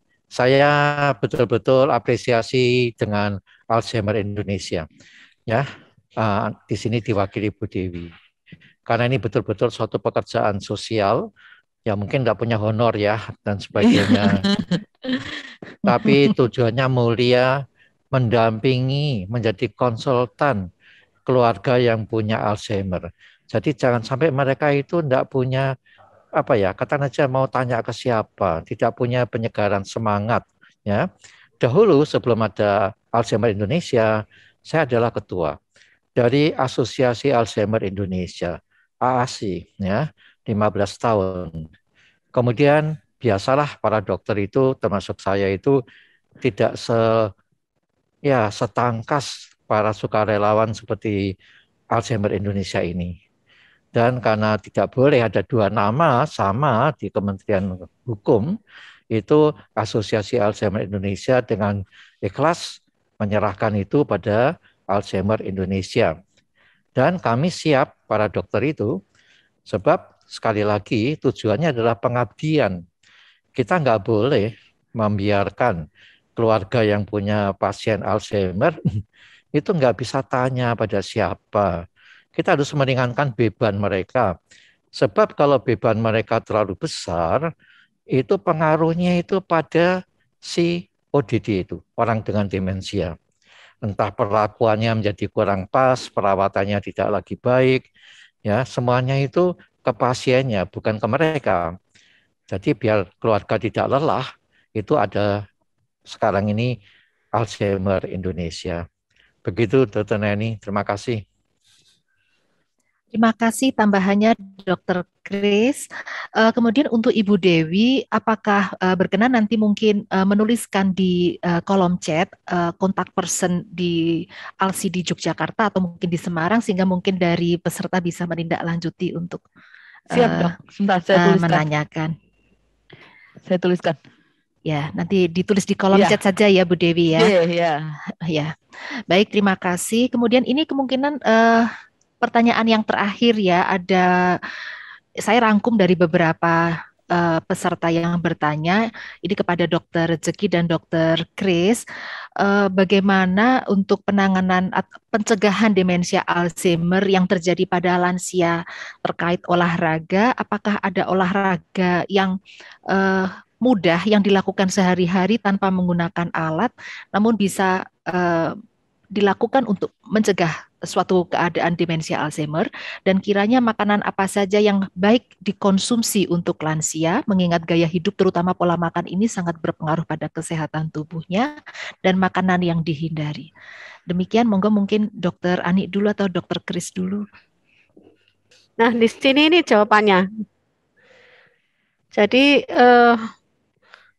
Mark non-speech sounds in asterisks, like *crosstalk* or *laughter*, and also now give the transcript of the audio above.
saya betul-betul apresiasi dengan Alzheimer Indonesia. Ya, uh, di sini diwakili Bu Dewi. Karena ini betul-betul suatu pekerjaan sosial ya mungkin nggak punya honor ya dan sebagainya. *laughs* Tapi tujuannya mulia mendampingi, menjadi konsultan keluarga yang punya Alzheimer. Jadi jangan sampai mereka itu tidak punya apa ya, kata aja mau tanya ke siapa, tidak punya penyegaran semangat ya. Dahulu sebelum ada Alzheimer Indonesia, saya adalah ketua dari Asosiasi Alzheimer Indonesia, AASI ya. 15 tahun. Kemudian biasalah para dokter itu termasuk saya itu tidak se ya setangkas para sukarelawan seperti Alzheimer Indonesia ini. Dan karena tidak boleh ada dua nama sama di Kementerian Hukum, itu Asosiasi Alzheimer Indonesia dengan ikhlas menyerahkan itu pada Alzheimer Indonesia. Dan kami siap para dokter itu sebab sekali lagi tujuannya adalah pengabdian. Kita nggak boleh membiarkan keluarga yang punya pasien Alzheimer *laughs* itu nggak bisa tanya pada siapa. Kita harus meringankan beban mereka. Sebab kalau beban mereka terlalu besar, itu pengaruhnya itu pada si ODD itu, orang dengan demensia. Entah perlakuannya menjadi kurang pas, perawatannya tidak lagi baik, ya semuanya itu ke pasiennya, bukan ke mereka. Jadi biar keluarga tidak lelah, itu ada sekarang ini Alzheimer Indonesia. Begitu Dr. Neni, terima kasih. Terima kasih tambahannya Dr. Chris. Uh, kemudian untuk Ibu Dewi, apakah uh, berkenan nanti mungkin uh, menuliskan di kolom chat kontak person di LCD Yogyakarta atau mungkin di Semarang sehingga mungkin dari peserta bisa menindaklanjuti untuk Siap, dok. Sebentar, saya tuliskan. menanyakan. Saya tuliskan. Ya, nanti ditulis di kolom ya. chat saja ya Bu Dewi ya. Iya, iya. *laughs* Ya. Baik, terima kasih. Kemudian ini kemungkinan uh, pertanyaan yang terakhir ya, ada saya rangkum dari beberapa uh, peserta yang bertanya ini kepada Dokter Rezeki dan Dokter Chris uh, bagaimana untuk penanganan pencegahan demensia Alzheimer yang terjadi pada lansia terkait olahraga? Apakah ada olahraga yang uh, mudah yang dilakukan sehari-hari tanpa menggunakan alat namun bisa uh, dilakukan untuk mencegah suatu keadaan demensia Alzheimer dan kiranya makanan apa saja yang baik dikonsumsi untuk lansia mengingat gaya hidup terutama pola makan ini sangat berpengaruh pada kesehatan tubuhnya dan makanan yang dihindari. Demikian monggo mungkin dokter Ani dulu atau dokter Kris dulu. Nah, di sini ini jawabannya. Jadi eh,